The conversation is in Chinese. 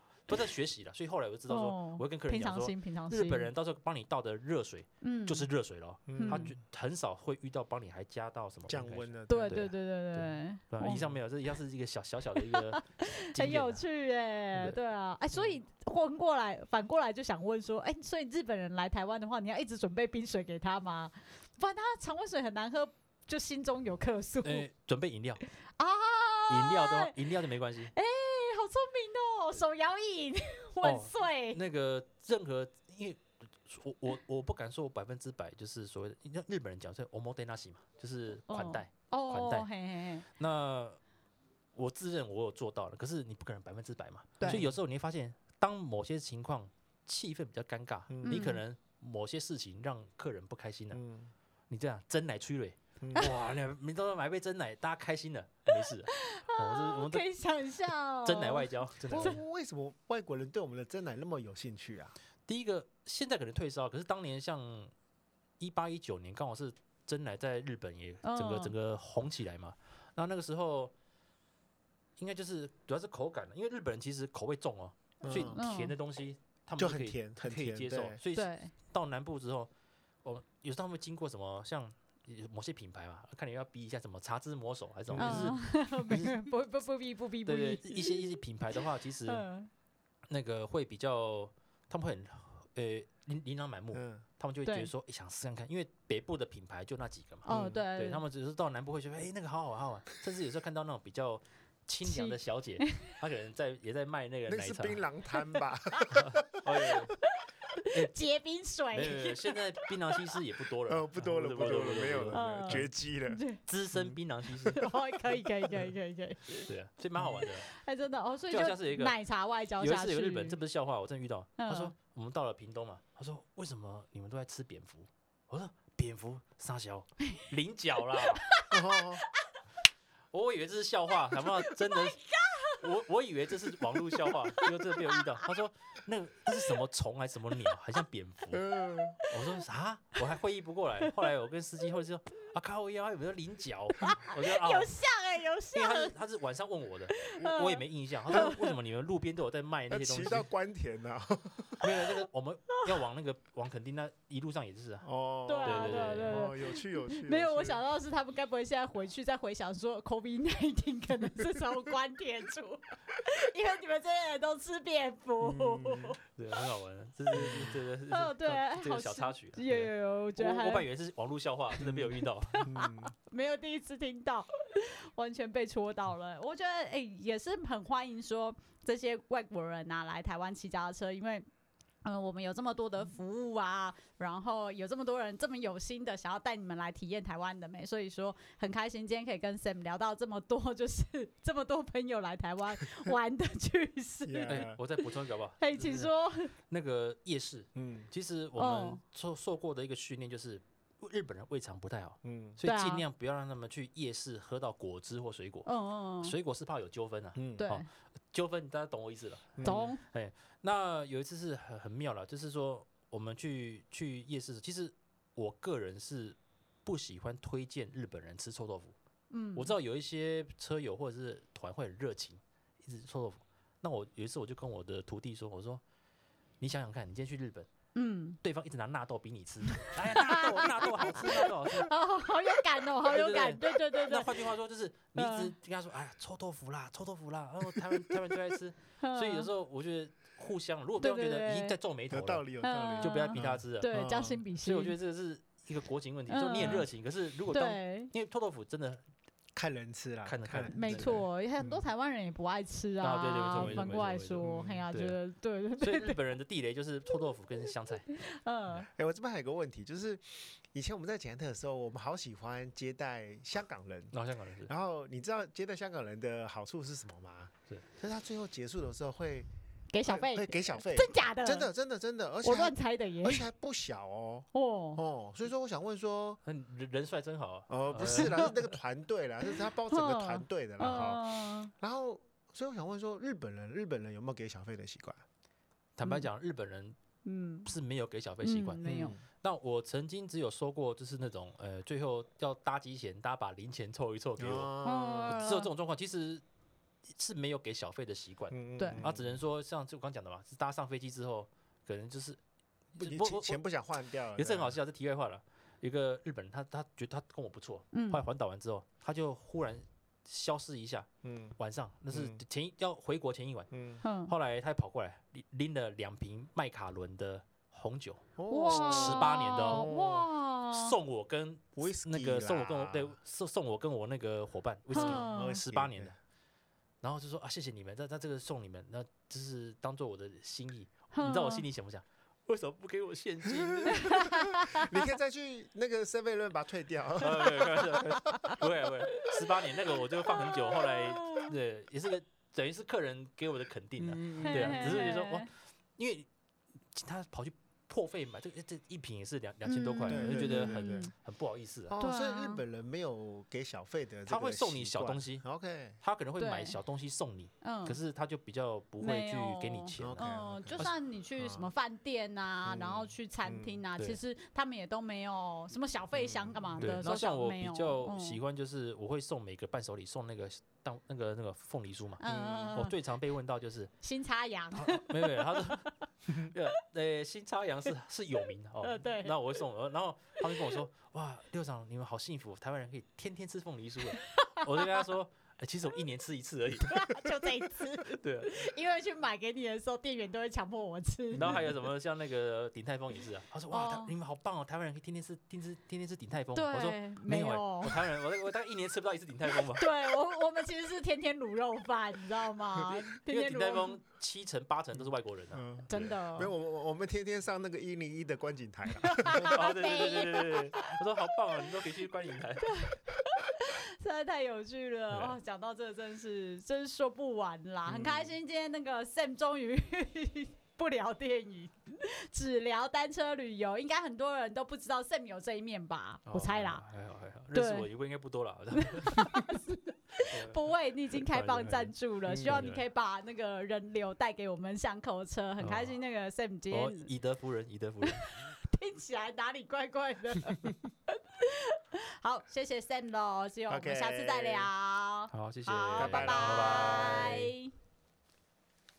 都在学习了，所以后来我就知道说，哦我会跟客人平讲常说，心，平常心。日本人到时候帮你倒的热水嗯，就是热水咯，嗯他嗯就很少会遇到帮你还加到什么降开水温。的，对对对对对对对吧，哦以上没有，这一样是一个小小小的 一个经很验啊有趣哎，对嗯对啊，哎，所以混过来，反过来就想问说，哎，所以日本人来台湾的话，你要一直准备冰水给他吗？不然他常温水很难喝，就心中有客诉。哎哎呃，准备饮料，啊，饮料哎都饮料就没关系。好聪明哦，手摇饮，哦万岁！那个任何，因为我我我不敢说我百分之百就是所谓的，那日本人讲是 o m o d e n a s i 嘛，就是款哦待。哦，款待嘿嘿嘿，那我自认我有做到了，可是你不可能百分之百嘛。对所以有时候你会发现，当某些情况气氛比较尴尬，嗯你可能某些事情让客人不开心了，嗯，你这样真奶催泪，嗯哇，你你都买杯真奶，大家开心了，没事 了。哦我是我们可这以想象哦真奶外交，真奶不外过交。为什么外国人对我们的真奶那么有兴趣啊？第一个现在可能退烧，可是当年像一八一九年刚好是真奶在日本也哦整个、嗯整个红起来嘛，那那个时候应该就是主要是口感了，因为日本人其实口味重哦，所以嗯甜的东西他们就都可很以甜很可以甜接受，对所以对，到南部之后，我们有时候他们经过什么像某些品牌嘛，看你要逼一下什么茶之魔手还是什么，就是嗯，没 不不不逼不逼不对 对逼， 一些一些品牌的话，其实嗯那个会比较他们会很呃琳琳琅满目，嗯，他们就会觉对得说、诶想试看看，因为北部的品牌就那几个嘛，哦嗯对，对他们只是到南部会觉得哎、诶那个好好玩好好玩，甚至有时候看到那种比较清凉七的小姐，她可能在也在卖那个那个奶是茶，槟榔摊 吧？哦 结冰没有没有水，没有，现在槟榔西施也不多了啦，呃，不多了，不多了，没有不了多了，没有嗯绝迹了。对，资深嗯槟榔西施， 哦，可以可以可以可以可以，对啊，所以蛮好玩的。哎，真的哦，所以就好像是有一个奶茶外交有一下次去，有个日本，这不是笑话，我真的遇到，他说嗯我们到了屏东嘛，他说为什么你们都在吃蝙蝠？我说蝙蝠傻小菱角啦，哦我以为这是笑话，想不到真的。我我以为这是网络笑话，结果真的被我遇到。他说那个这是什么虫还是什么鸟，还像蝙蝠。嗯，我说啥？我还会意不过来。后来我跟司机后来就说啊靠腰，有没有菱角？我说啊，有嗯像哎有因为他像是，他是晚上问我的，我我也没印象。他说为什么你们路边都有在卖那要些东呃骑西？到关田啊呐。没有那个，我们要往那个往垦丁那一路上也是啊。 哦，对啊对对对对对对。哦，有趣有趣。 没有，我趣想到的是他们该不会现在回去再回想说 COVID 1 9可能是从关铁出， 因为你们这些人都吃蝙蝠。 嗯对，很好玩，啊这是这是这是哦对哎这个好小吃插曲啊。有对有有，我觉我得我本来还以为是网络笑话，真的没有 遇到。嗯没有第一次听到， 完全被戳到了。我觉得哎、也是很欢迎说这些外国人呐、来台湾骑脚踏车，因为。嗯，我们有这么多的服务啊，然后有这么多人这么有心的想要带你们来体验台湾的美，所以说很开心今天可以跟 Sam 聊到这么多， 就是这么多朋友来台 湾玩的趣事。嗯 Yeah 哎，我再补充一个好不好？ 嘿，就请是说。那个夜市，嗯其实我哦们受受过的一个训练就是，日本人胃肠不太好，嗯所对以啊尽量不要让他们去夜市喝到果汁或水果。嗯嗯嗯，水果是怕有纠纷啊，嗯，对好，纠纷大家懂我意思了。嗯懂。那有一次是很很妙了，就是说我们去去夜市的时候，其实我个人是不喜欢推荐日本人吃臭豆腐。嗯，我知道有一些车友或者是团会很热情，一直臭豆腐。那我有一次我就跟我的徒弟说，我说你想想看，你今天去日本，嗯，对方一直拿纳豆逼你吃， 哎呀，纳豆纳豆好吃，纳豆好吃。哦，好有感哦，好有感，对对对那对，换句话说，就是你一直嗯跟他说，哎呀，臭豆腐啦，臭豆腐啦，然后台湾台湾最爱吃，所以有时候候我觉得互相，如果对方觉对对得已经对在皱眉头有道了，理有道理，就不要嗯逼他吃了。对，嗯将心比心。所以我觉得这是一个国情问题，就是你很热嗯情，可是如果当对，因为臭豆腐真的看人吃啦，看得看看得人没吃错，也很多嗯台湾人也不爱吃啊对对没错没错反没过错来没错说，嗯哎呀，对觉得对对所对，以日本人的地雷就是臭豆腐跟香 菜。嗯，哎、我这边还有个问题，就是以前我们在捷安特的时候，我们好喜欢接待香港人。然后哦香港人是然后你知道接待香港人的好处是什么吗？是，就是他最后结束的时候会给小会费，哎会给小费，真假的？真，的真的真的，而且我还乱猜的耶而。且还不小哦哦，哦，所以说我想问说，嗯，人人帅真好啊。呃，不是啦，是那个团队啦，是他包整个团队的啦哈。嗯，然后，所以我想问说，日本人日本人有没有给小费的习惯？坦白讲，日本人嗯，是没有给小费习惯嗯。没有嗯，那我曾经只有收过，就是那种呃，最后要搭机前，大家把零钱凑一凑给我，嗯哦，只有这种状况，其实是没有给小费的习惯。嗯对啊，只能说像就我刚讲的嘛，是搭上飞机之后，可能就是不就你我钱我钱不想换掉了，也是很这样好笑，这题外话了。有一个日本人，他他觉得他跟我不错，嗯后来环岛完之后，他就忽然消失一下，嗯晚上那是嗯前一要回国前一晚，嗯，嗯，后来他跑过来拎拎了两瓶麦卡伦的红酒，哦哇， 18年的哦哇，送我跟威那个送我跟我对送送我跟我那个伙伴威士忌，嗯呃十八年的，然后就说啊谢谢你们，那那这个送你们，那就是当做我的心意。你知道我心里里想不想？为什么不给我现金呢？ 你可以再去那个 Seven 论把它退掉。哎嗯不会不会，十八年那个我就放很久，后来对也是个等于是客人给我的肯定嗯啊，嗯对啊，只是觉得说哇，因为他跑去破费买这个这一瓶也是两两千多块，嗯我就觉得对对很对很不好意思啊。哦对，啊所以日本人没有给小费的，他会送你小东西。西， OK，他可能会对买小东西送你，嗯，可是他就比较不会没去有给你钱啊。 OK，嗯，就 OK 算你去什么饭店啊，然后去餐厅啊，嗯对嗯其实他们也都没有什么小费箱干嘛对，的，然后说像小我没比有嗯较喜，欢就是我会送每个伴手礼送那个当那个那个凤梨酥嘛。嗯嗯，嗯我嗯最常被问到就是新插 羊，没有没有，他 说，呃，呃，新插羊是是有名的哦。呃对那我会送，呃然后他们跟我说，哇，六长你们好幸福，台湾人可以天天吃凤梨酥耶。 我就跟他说，呃其实我一年吃一次而已。 就这一次，对啊，因为去买给你的时候，店员都会强迫我 吃。然后还有什么像那个鼎泰丰也是啊，他说哇，他哦你们好棒哦，台湾人可以天天吃，天吃天天吃鼎泰丰。我说对，没有哎，有。我。台湾人，我大我大概一年吃不到一次鼎泰丰吧对我，我们其实是天天卤肉饭，你知道吗？天 因为天鼎卤泰肉饭丰七成八成都是外国人啊，嗯，真的 没有，我们我们天天上那个一零一的观景台啦。哦对对对对对 对，对我说好棒哦，你们都可以去观影台。实在太有趣了对哦！讲到这，真是真说不完啦，嗯很开心今天那个 Sam 终于 不聊电影，只聊单车旅游，应该很多人都不知道 Sam 有这一面吧？我猜啦，哦，还好还好，认识对我一个应该不多了。 不会，你已经开放赞助了，嗯希望你可以把那个人流带给我们巷口车，很开心那个 Sam 今哦天， 以德服人，以德服人。听起来哪里怪怪 的。好，谢谢 Sam 喽，希望我们 OK 下次再聊。好，谢谢，好，拜拜拜拜